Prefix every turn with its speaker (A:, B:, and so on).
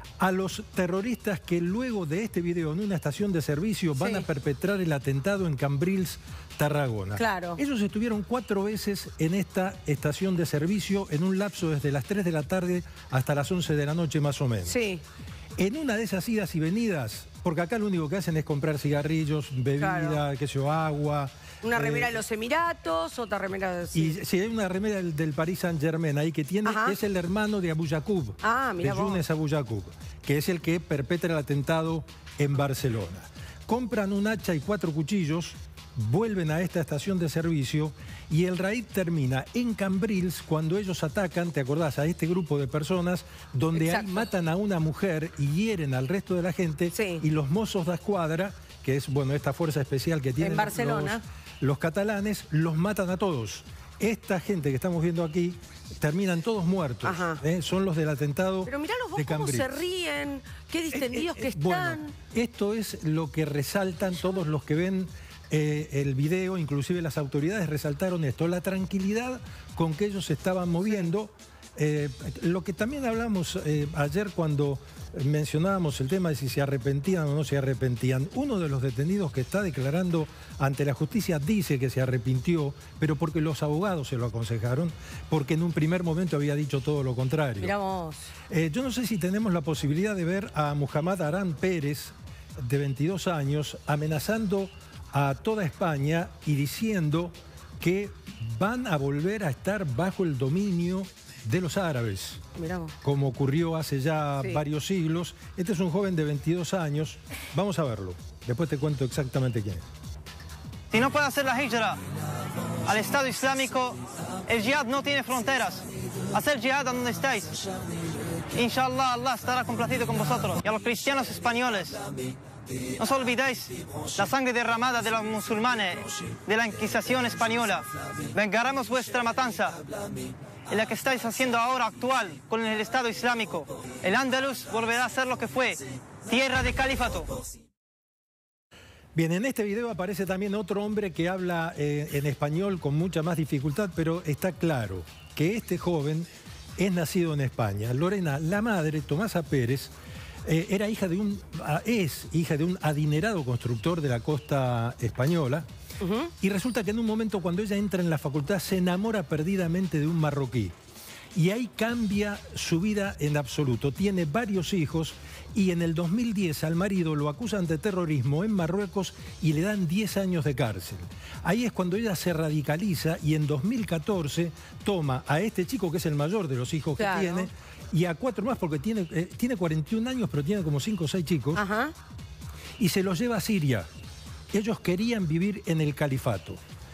A: a los terroristas que luego de este video en una estación de servicio van
B: Sí.
A: a perpetrar el atentado en Cambrils, Tarragona.
B: Claro.
A: Ellos estuvieron cuatro veces en esta estación de servicio en un lapso desde las 3 de la tarde hasta las 11 de la noche más o menos.
B: Sí,
A: En una de esas idas y venidas, porque acá lo único que hacen es comprar cigarrillos, bebida,
B: Claro.
A: qué sé yo, agua.
B: una
A: eh,
B: remera de los Emiratos, otra remera de...
A: Y si hay una remera del, del Paris Saint Germain ahí que tiene,
B: Ajá.
A: es el hermano de Abu Yaqub.
B: Ah,
A: de
B: mirá vos.
A: Younes Abu Yaqub, que es el que perpetra el atentado en Barcelona. Compran un hacha y cuatro cuchillos, vuelven a esta estación de servicio y el raid termina en Cambrils cuando ellos atacan, ¿te acordás? A este grupo de personas donde ahí matan a una mujer y hieren al resto de la gente
B: Sí.
A: y los mozos de escuadra, que es bueno esta fuerza especial que tienen
B: Barcelona.
A: los, los catalanes, los matan a todos. Esta gente que estamos viendo aquí terminan todos muertos. ¿eh? Son los del atentado
B: Pero mirá los vos
A: de
B: cómo se ríen, qué distendidos
A: Eh, eh,
B: que
A: bueno,
B: están.
A: esto es lo que resaltan todos los que ven eh, el video, inclusive las autoridades resaltaron esto, la tranquilidad con que ellos se estaban moviendo. Eh, lo que también hablamos eh, ayer cuando mencionábamos el tema de si se arrepentían o no se arrepentían. Uno de los detenidos que está declarando ante la justicia dice que se arrepintió, pero porque los abogados se lo aconsejaron, porque en un primer momento había dicho todo lo contrario.
B: Mirá vos.
A: Eh, yo no sé si tenemos la posibilidad de ver a Muhammad Arán Pérez, de 22 años, amenazando a toda España y diciendo que van a volver a estar bajo el dominio de los árabes, como ocurrió hace ya
B: Sí.
A: varios siglos. Este es un joven de 22 años. Vamos a verlo. Después te cuento exactamente quién es.
C: Si no puede hacer la hijra al Estado Islámico, el jihad no tiene fronteras. Hacer jihad a donde estáis. Inshallah, Allah estará complacido con vosotros. Y a los cristianos españoles, no os olvidéis la sangre derramada de los musulmanes, de la Inquisición española. Vengaremos vuestra matanza. En la que estáis haciendo ahora actual con el Estado Islámico. El Andalus volverá a ser lo que fue, tierra de califato.
A: Bien, en este video aparece también otro hombre que habla eh, en español con mucha más dificultad, pero está claro que este joven es nacido en España. Lorena, la madre, Tomasa Pérez, eh, era hija de un, ah, es hija de un adinerado constructor de la costa española. Y resulta que en un momento cuando ella entra en la facultad se enamora perdidamente de un marroquí. Y ahí cambia su vida en absoluto. Tiene varios hijos y en el 2010 al marido lo acusan de terrorismo en Marruecos y le dan 10 años de cárcel. Ahí es cuando ella se radicaliza y en 2014 toma a este chico que es el mayor de los hijos
B: Claro.
A: que tiene y a cuatro más porque tiene, eh, tiene 41 años pero tiene como 5 o 6 chicos
B: Ajá.
A: y se los lleva a Siria. Ellos querían vivir en el califato.